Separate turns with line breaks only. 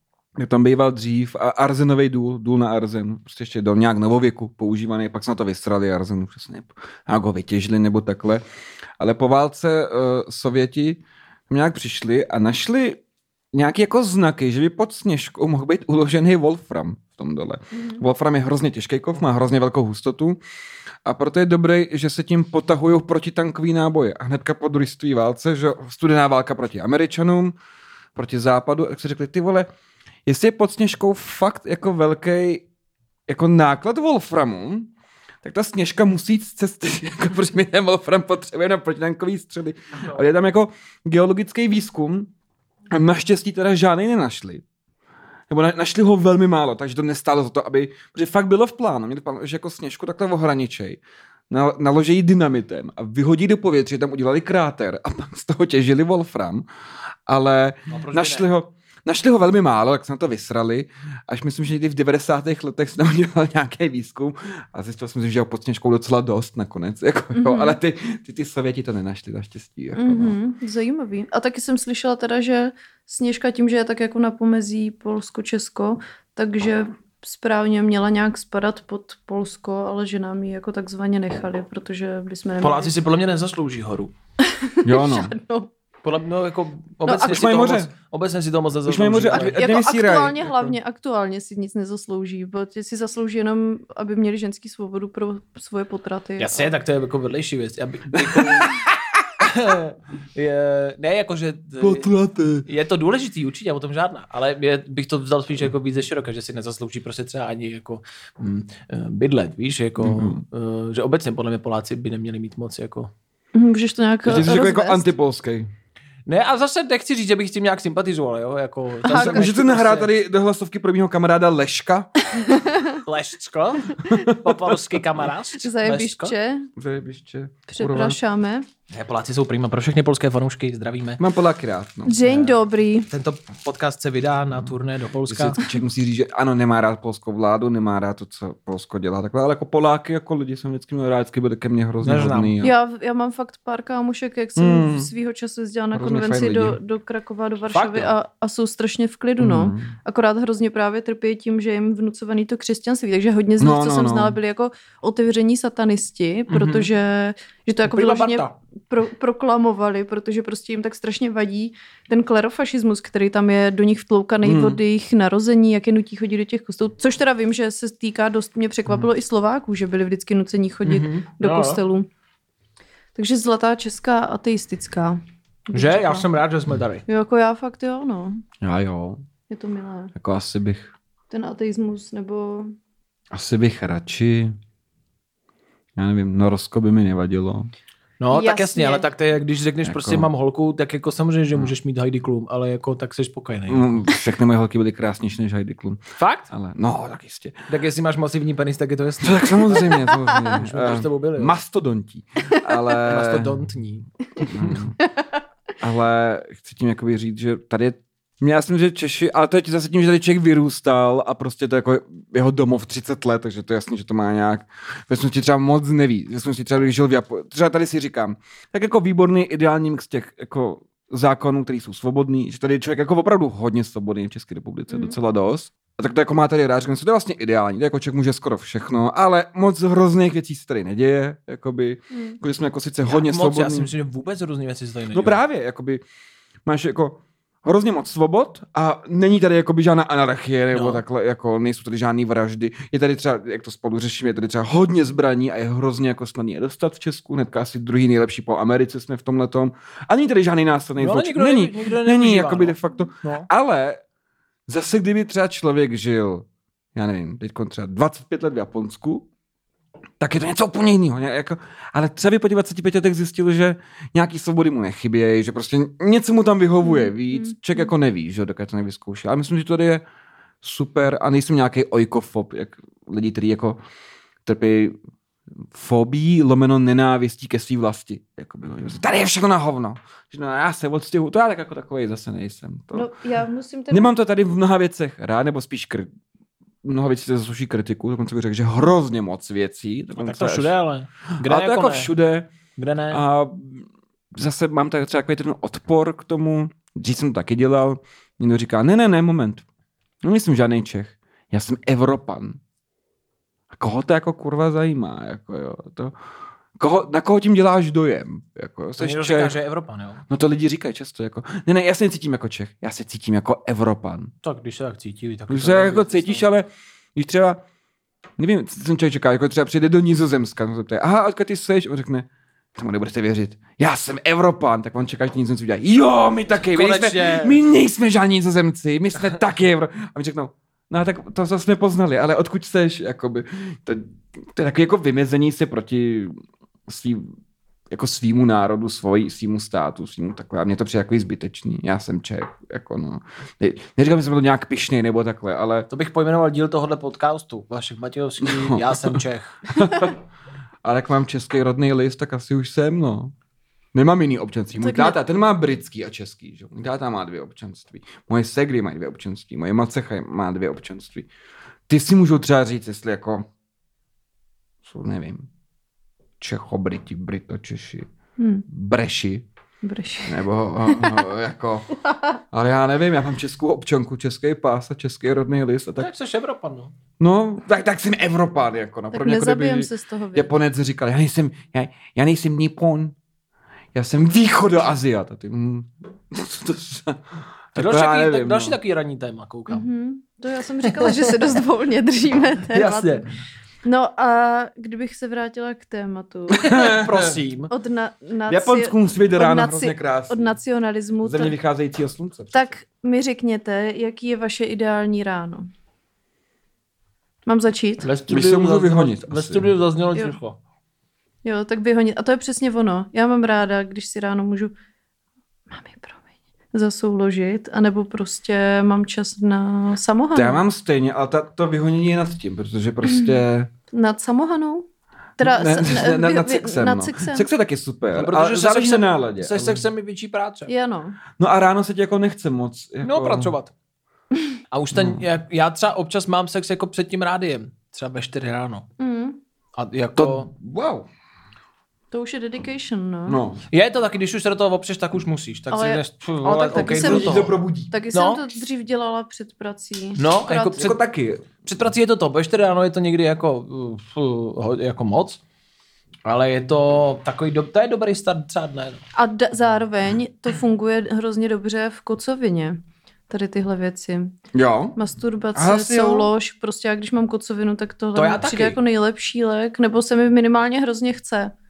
jak tam býval dřív, a arzenový důl, důl na arzen, prostě ještě do nějak novověku používaný, pak se na to vysrali arzen, přesně, nějak ho vytěžili nebo takhle. Ale po válce uh, Sověti tam nějak přišli a našli nějaké jako znaky, že by pod sněžkou mohl být uložený Wolfram v tom dole. Mm-hmm. Wolfram je hrozně těžký kov, má hrozně velkou hustotu a proto je dobré, že se tím potahují protitankový náboje. A hnedka po druhé světové válce, že studená válka proti Američanům, proti západu, tak si řekli, ty vole, jestli je pod sněžkou fakt jako velký jako náklad Wolframu, tak ta sněžka musí jít z cesty, jako, protože my ten Wolfram potřebujeme na protitankový střely. Ale je tam jako geologický výzkum, a naštěstí teda žádný nenašli. Nebo na- našli ho velmi málo, takže to nestálo za to, aby... Protože fakt bylo v plánu, měli plán, že jako sněžku takhle ohraničej, nal- naloží ji dynamitem a vyhodí do povětří, tam udělali kráter a pak z toho těžili Wolfram, ale
No, proč by
našli ho, našli ho velmi málo, tak se na to vysrali, až myslím, že někdy v 90. letech se tam udělal nějaký výzkum a zjistil jsem, si, že ho pod sněžkou docela dost nakonec, jako, mm-hmm. jo,
Mhm.
ale ty, ty, ty Sověti to nenašli naštěstí. Jako, mm-hmm. no.
Mm-hmm. Zajímavý. A taky jsem slyšela teda, že Sněžka tím, že je tak jako na pomezí Polsko-Česko, takže správně měla nějak spadat pod Polsko, ale že nám ji jako takzvaně nechali, protože bychom neměli...
Poláci si podle mě nezaslouží horu.
Jo, no.
No,
Podle mě no, jako obecně,
už
si
mají
toho
moře.
moc, obecně si toho moc nezaslouží.
mají moře a
ale-
dvě-
jako
nevysíraj,
aktuálně
jako.
hlavně, aktuálně si nic nezaslouží, protože si zaslouží jenom, aby měli ženský svobodu pro svoje potraty.
Jasně, tak to je jako vedlejší věc. Já bych, jako, je, ne, jako, že
Potraty.
je to důležitý, určitě, o tom žádná, ale je, bych to vzal spíš jako víc ze široka, že si nezaslouží prostě třeba ani jako mm, eh, bydlet, víš, jako,
Mhm.
mm-hmm. že obecně podle mě Poláci by neměli mít moc jako
Mhm, Můžeš to nějak
Ty jsi řekl jako
rozvést?
antipolský.
Ne, a zase nechci říct, že bych s tím nějak sympatizoval, jo? Jako, tam
Aha,
jsem
jako,
Můžete
ještě
nahrát
prostě
tady do hlasovky pro mého kamaráda Leška?
Leščko, popolský kamarád.
Zajebiště,
Zajebiště.
přeprašáme.
Ne, Poláci jsou prima pro všechny polské fanoušky, zdravíme.
Mám Poláky rád. No.
Jane Dobrý.
Tento podcast se vydá na turné do Polska.
Vždycky člověk musí říct, že ano, nemá rád polskou vládu, nemá rád to, co Polsko dělá. Takhle, ale jako Poláky, jako lidi jsem vždycky měl rád, vždycky byli ke mně hrozně
Neznám.
hodný. a-
Já, já mám fakt pár kámošek, jak jsem
Mm.
mm. svýho času jezdila na
Hrozně
konvenci
fajn
do,
lidi.
do Krakova, do Varšavy
jo?
a, a jsou strašně v klidu, no.
Mm.
Akorát hrozně právě trpí tím, že jim vnucovaný to křesťanství, takže hodně z nich,
No,
co
no,
jsem
no.
znala, byli jako otevření satanisti,
Mhm.
protože že to jako
Prima
vyloženě
parta.
pro, proklamovali, protože prostě jim tak strašně vadí ten klerofašismus, který tam je do nich vtloukaný
Mhm.
hmm. od jejich narození, jak je nutí chodit do těch kostelů. Což teda vím, že se týká dost, mě
Hmm.
překvapilo i Slováků, že byli vždycky nuceni chodit
Mhm.
do
Jo, jo.
kostelů. Takže zlatá česká ateistická.
Že? Já
Řekla.
jsem rád, že jsme tady.
Jo, jako já fakt jo, no.
Já jo,
Je to milé.
jako asi bych,
Ten ateismus, nebo...
asi bych radši, já nevím, Norsko by mi nevadilo.
No, jasně. tak
Jasně.
jasně, ale tak to je, když řekneš
Jako-
jako... prostě mám holku, tak jako samozřejmě, že
Hmm.
můžeš mít Heidi Klum, ale jako tak seš spokojený.
Mm, Všechny moje holky byly krásnější než Heidi Klum.
Fakt?
Ale no, tak jistě.
Tak jestli máš masivní penis, tak je to jasné.
To tak samozřejmě. samozřejmě.
Už jsme to s tebou byli,
Eh,
jo.
Mastodontí. Ale...
Eh, Mastodontní.
Mm. ale chci tím jakoby říct, že tady je mě já si myslím, že Češi, ale to je zase tím, že tady Čech vyrůstal a prostě to je jako jeho domov 30 let, takže to je jasný, že to má nějak, ve smyslu třeba moc neví, ve smyslu třeba když žil v Japo, třeba tady si říkám, tak jako výborný ideální mix těch jako zákonů, který jsou svobodný, že tady je člověk jako opravdu hodně svobodný v České republice,
Hmm.
mm.
Mhm.
docela dost. A tak to jako má tady rád, že to je vlastně ideální, to jako člověk může skoro všechno, ale moc hrozných věcí se tady neděje, jakoby,
Mm.
když jsme jako sice hodně
moc,
svobodní.
Já si myslím, že vůbec různý věci se tady
No
nedějí.
právě, jakoby máš jako hrozně moc svobod a není tady jakoby žádná anarchie nebo no.
No.
takhle, jako nejsou tady žádný vraždy. Je tady třeba, jak to spolu řešíme, je tady třeba hodně zbraní a je hrozně jako snadný je dostat v Česku, hnedka asi druhý nejlepší po Americe jsme v tomhle tom. A není tady žádný násilný
No, ale
zločin.
nikdo
Není,
ne- nikdo
není,
nevyužívá,
jakoby
no.
de facto.
No.
Ale zase kdyby třeba člověk žil, já nevím, teď třeba 25 let v Japonsku, tak je to něco úplně jiného. ně- Jako, ale třeba by po těch 25 letech zjistil, že nějaký svobody mu nechybějí, že prostě něco mu tam vyhovuje
Mm,
víc.
mm,
Člověk
mm.
jako neví, že jo, dokud to nevyzkouší. Ale myslím, že to tady je super a nejsem nějaký ojkofob, jak lidi, kteří jako trpí fobií lomeno nenávistí ke své vlasti. Jakoby, že tady je všechno na hovno. Že no, já se odstěhu, to já tak jako takový zase nejsem. To...
No, já musím teda...
Nemám to tady v mnoha věcech rád, nebo spíš kr... mnoha věcí se zasluší kritiku, dokonce bych řekl, že hrozně moc věcí.
No, tak
dokonce
to
až-
všude, ale. Kde
ale to jako
ne?
všude.
Kde ne?
A zase mám tak třeba takový ten odpor k tomu, dřív jsem to taky dělal, někdo říká, ne, ne, ne, moment, no nejsem žádný Čech, já jsem Evropan. A koho to jako kurva zajímá, jako jo, to... Koho, na koho tím děláš dojem? Jako, jo,
To
seš
někdo
Čech,
říká, že je Evropan, jo.
No to lidi říkají často, jako, ne, ne, já se necítím jako Čech, já se cítím jako Evropan.
Tak když se tak cítí, tak...
Když
to
se
je
jako
věc,
cítíš,
no.
ale když třeba, nevím, co ten člověk čeká, jako třeba přijde do Nizozemska, no se ptá, aha, odkud ty jsi? On řekne, tomu nebudete věřit. Já jsem Evropan, tak on čeká, že ti Nizozemci udělají. Jo, my taky, my nejsme,
Konečně.
my nejsme žádní Nizozemci, my jsme taky Evro. A my řeknou, no tak to zase jsme poznali, ale odkud seš, jakoby, to, to je takové jako vymezení se proti svým jako svýmu národu, svoji, svýmu státu, svýmu takhle. A mně to přijde takový zbytečný. Já jsem Čech, jako no. Ne, neříkám, že jsem to nějak pišnej nebo takhle, ale,
To bych pojmenoval díl tohohle podcastu. Vašek Matějovský,
No.
já jsem Čech.
ale jak mám český rodný list, tak asi už jsem, no. Nemám jiný občanství. Můj
Tak ne-
táta, ten má britský a český, že? jo. Můj táta má dvě občanství. Moje segry mají dvě občanství. Moje macecha je- má dvě občanství. Ty si můžou třeba říct, jestli jako... Jsou, nevím. Čechobriti, Britočeši,
Hmm,
Breši,
brž.
Nebo o, o, jako, ale já nevím, já mám českou občanku, český pás a český rodný list a tak,
Tak jsi Evropan, no.
no, tak, tak jsem Evropán, jako, no,
Tak
pro mě, jako
nezabijem
kdyby
se z toho věc.
Japonec říkal, já nejsem, já, já nejsem Nipon, já jsem východoaziat. A ty, mm, to, to,
To
to,
je další,
já
takový, tak,
nevím,
další
no.
takový ranní téma, koukám.
Mhm. To já jsem říkala, že se dost volně držíme tématu.
Jasně,
No a kdybych se vrátila k tématu
prosím.
od, na,
V
naci-
Japonsku musí být
od
ráno
naci-
hrozně krásný.
od nacionalismu,
Země
tak,
vycházejícího slunce.
tak mi řekněte, jaký je vaše ideální ráno? Mám začít?
Ve
se
studiu,
můžu vyhonit,
ve
asi.
studiu zaznělo
Jo.
ticho.
Jo, tak vyhonit. A to je přesně ono. Já mám ráda, když si ráno můžu mami, promiň, zasouložit, anebo prostě mám čas na
To já
samohanu.
mám stejně, ale ta, to vyhonění je nad tím, protože prostě...
Nad samohanou? Teda
ne,
s-
ne, ne,
vy-
nad
vy-
sexem.
Nad
no.
sexem.
Sex je taky super,
No,
no,
protože
protože
se
záleží na
sexem-
náladě.
Se
ale-
sexem mi větší práce.
Je, no.
No a ráno se ti jako nechce moc. Jako... No.
No, pracovat. A už ten, jak, já třeba občas mám sex jako před tím rádiem. Třeba ve 4 ráno.
Mm.
A jako...
To, wow.
To už je dedication, no.
No.
Je to taky, když už se do toho opřeš, tak už musíš. Tak
Ale-
si jdeš, pff,
ale tak taky
okej,
jsem-
do
Lidi
toho.
to probudí.
Taky
No.
jsem to dřív dělala před prací.
No,
Akorát-
jako před-
Jako taky.
Před prací je to to, ve 4 ráno je to někdy jako, uh, uh, ho- jako moc, ale je to takový, do, to je dobrý start třeba dne. no.
A d- zároveň to funguje hrozně dobře v kocovině. Tady tyhle věci.
Jo.
Masturbace,
Asi jo.
soulož, prostě já když mám kocovinu, tak tohle
To
mi
já
přijde
taky.
jako nejlepší lék, nebo se mi minimálně hrozně chce.